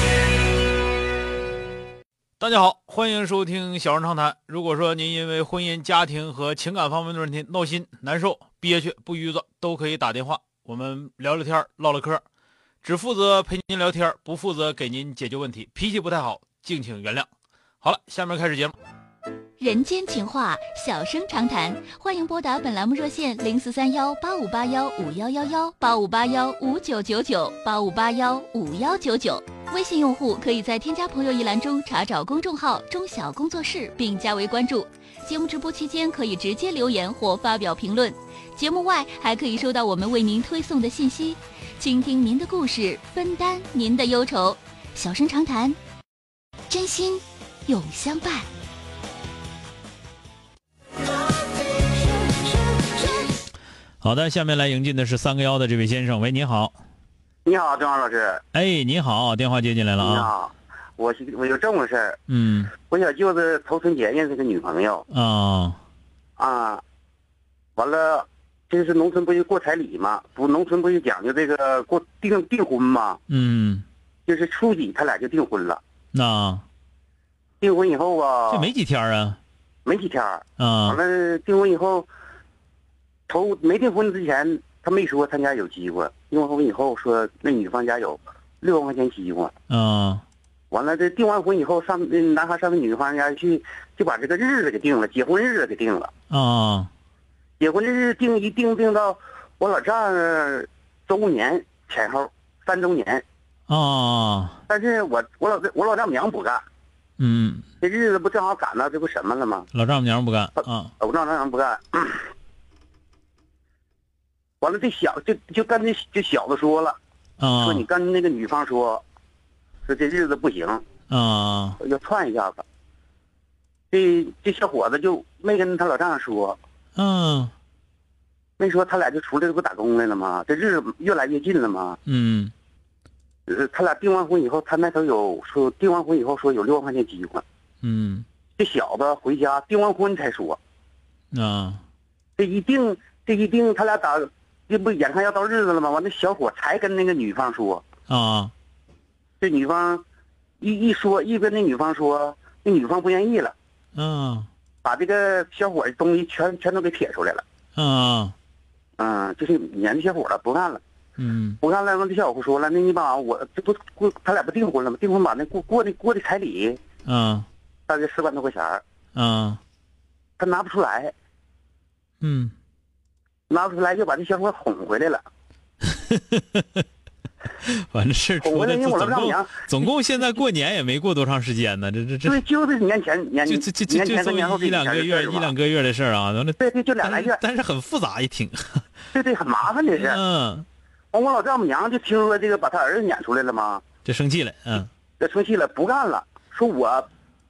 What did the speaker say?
大家好，欢迎收听《小人长谈》。如果说您因为婚姻、家庭和情感方面的问题闹心、难受、憋屈、不愉快，都可以打电话，我们聊聊天儿、唠唠嗑儿，只负责陪您聊天儿，不负责给您解决问题。脾气不太好，敬请原谅。好了，下面开始节目。人间情话，小生长谈。欢迎拨打本栏目热线零四三幺八五八幺五幺幺幺八五八幺五九九九八五八幺五幺九九。微信用户可以在添加朋友一栏中查找公众号“中小工作室”并加为关注。节目直播期间可以直接留言或发表评论。节目外还可以收到我们为您推送的信息，倾听您的故事，分担您的忧愁。小生长谈，真心永相伴。好的，下面来迎进的是三个幺的这位先生。喂，你好。你好，郑华老师。哎，你好，电话接进来了你啊。好，我是我有这么个事儿，嗯我小舅子头春节认识个女朋友啊啊，完了，这是农村不是过彩礼吗？不，农村不是讲究这个过订订婚吗？嗯，就是初几他俩就订婚了。那订婚以后吧，这没几天啊没几天儿，完啊了订婚以后，头没订婚之前他没说他家有西瓜，订婚以后说那女方家有六万块钱西瓜。啊完了，这订完婚以后，上那男孩上那女方家去，就把这个日子给定了，结婚日子给定了。啊结婚日子定一定定到我老丈人周年前后三周年，啊，但是我我老我老丈母娘不干，嗯。这日子不正好赶到这不什么了吗？老丈母娘不干啊，我老丈人不干。 完了，这小就就跟这这小子说了，啊说你跟那个女方说，说这日子不行，啊要串一下子。这这小伙子就没跟他老丈人说，嗯没说他俩就出来这不打工来了吗？这日子越来越近了吗？嗯呃他俩订完婚以后，他那头有说订完婚以后说有六万块钱机会。嗯这小子回家订完婚才说，啊这一定这一定他俩打，这不眼看要到日子了吗？完，那小伙才跟那个女方说，啊这女方一一说一跟那女方说，那女方不愿意了，啊把这个小伙的东西全全都给撇出来了。啊嗯，就是撵这小伙了，不干了，嗯不干了。完，这小伙说了，那你把我这不过他俩不订婚了吗？订婚把那过过的过的彩礼啊大概四万多块钱儿啊他拿不出来，嗯拿不出来就把这小伙哄回来了， 完这事儿哄出回来的因为我啊总老丈母共娘总共现在过年也没过多长时间呢，这这这对，就是年前年就就就年就前这和年后么这一两个月一两个，个月的事儿啊，完了对对，就两来但月是，但是很复杂一听，对对，很麻烦这是。嗯，完我老丈母娘就听说这个把他儿子撵出来了吗？这生气了，嗯这生气了，不干了，说我